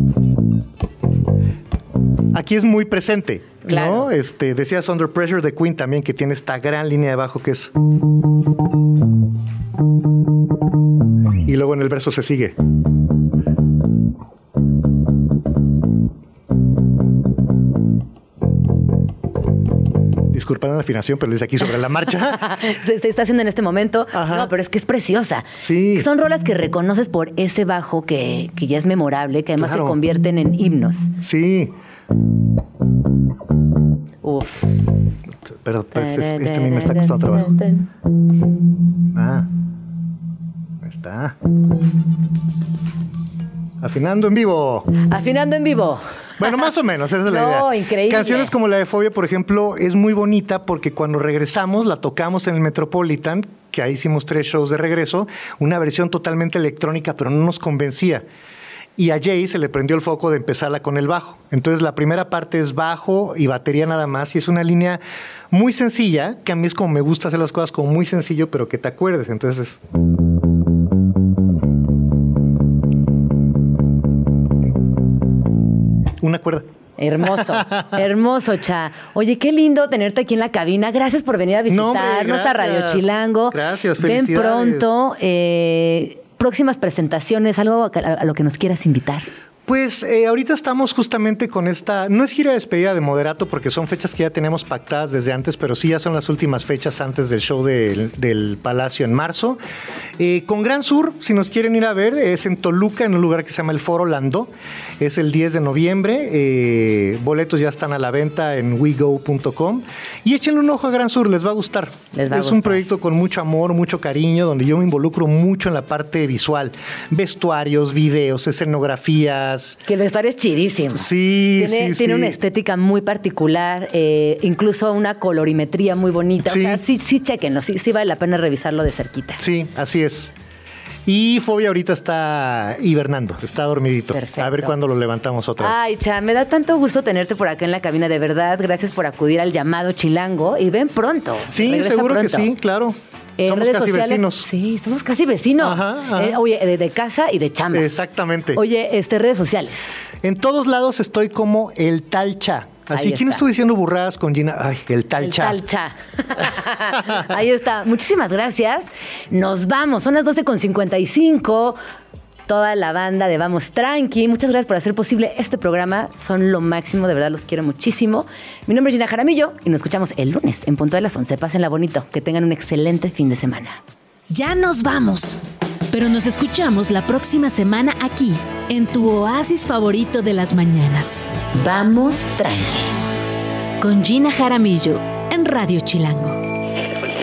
Aquí es muy presente, Claro. ¿no? Este, decías Under Pressure de Queen también, que tiene esta gran línea de bajo que es. Y luego en el verso se sigue. Disculpen la afinación, pero lo hice aquí sobre la marcha. se, se está haciendo en este momento. Ajá. No, pero es que es preciosa. Sí. Son rolas que reconoces por ese bajo que, que ya es memorable, que además Claro. se convierten en himnos. Sí, Uf. pero pues, es- este a mí me está costando trabajo. Ah, ahí está. Afinando en vivo. Afinando en vivo. Bueno, más o menos, esa es la No, idea. increíble. Canciones como la de Fobia, por ejemplo, es muy bonita porque cuando regresamos la tocamos en el Metropolitan, que ahí hicimos tres shows de regreso, una versión totalmente electrónica, pero no nos convencía. Y a Jay se le prendió el foco de empezarla con el bajo. Entonces la primera parte es bajo y batería nada más y es una línea muy sencilla, que a mí es como me gusta hacer las cosas como muy sencillo, pero que te acuerdes. Entonces es... Una cuerda. Hermoso, hermoso, Cha. Oye, qué lindo tenerte aquí en la cabina. Gracias por venir a No, hombre, visitarnos a Radio. Chilango. Gracias, Ven felicidades. pronto. eh, próximas presentaciones, algo a, lo que nos quieras invitar. Pues eh, ahorita estamos justamente con esta, no es gira de despedida de Moderato porque son fechas que ya tenemos pactadas desde antes, pero sí ya son las últimas fechas antes del show del, del Palacio en marzo. Eh, con Gran Sur, si nos quieren ir a ver, es en Toluca, en un lugar que se llama el Foro Lando. Es el 10 de noviembre. eh, boletos ya están a la venta en wego.com. Y échenle un ojo a Gran Sur, les va a gustar. Les va a es un proyecto con mucho amor, mucho cariño, donde yo me involucro mucho en la parte visual. Vestuarios, videos, escenografías. Que el vestuario es chidísimo. Sí, Tiene, sí, tiene sí. una estética muy particular, eh, incluso una colorimetría muy bonita. Sí. O sea, sí, sí, chequenlo, sí, sí vale la pena revisarlo de cerquita. Sí, así es. Y Fobia ahorita está hibernando, está dormidito. Perfecto. A ver cuándo lo levantamos otra vez. Ay, Cha, me da tanto gusto tenerte por acá en la cabina, de verdad. Gracias por acudir al llamado chilango y ven pronto. sí, Regresa seguro pronto. que sí, claro. Eh, Somos redes casi sociales- vecinos. Sí, somos casi vecinos. Ajá, ajá. Eh, oye, de, de casa y de chamba. Exactamente. Oye, este, redes sociales. En todos lados estoy como el talcha. Así, Ahí ¿quién está. estuvo diciendo burradas con Gina? Ay, el talcha. El talcha. Ahí está. Muchísimas gracias. Nos vamos. Son las 12.55. Toda la banda de Vamos Tranqui. Muchas gracias por hacer posible este programa. Son lo máximo. De verdad, los quiero muchísimo. Mi nombre es Gina Jaramillo y nos escuchamos el lunes en punto de las 11. Pásenla bonito. Que tengan un excelente fin de semana. Ya nos vamos. Pero nos escuchamos la próxima semana aquí, en tu oasis favorito de las mañanas. Vamos tranqui. Con Gina Jaramillo en Radio Chilango.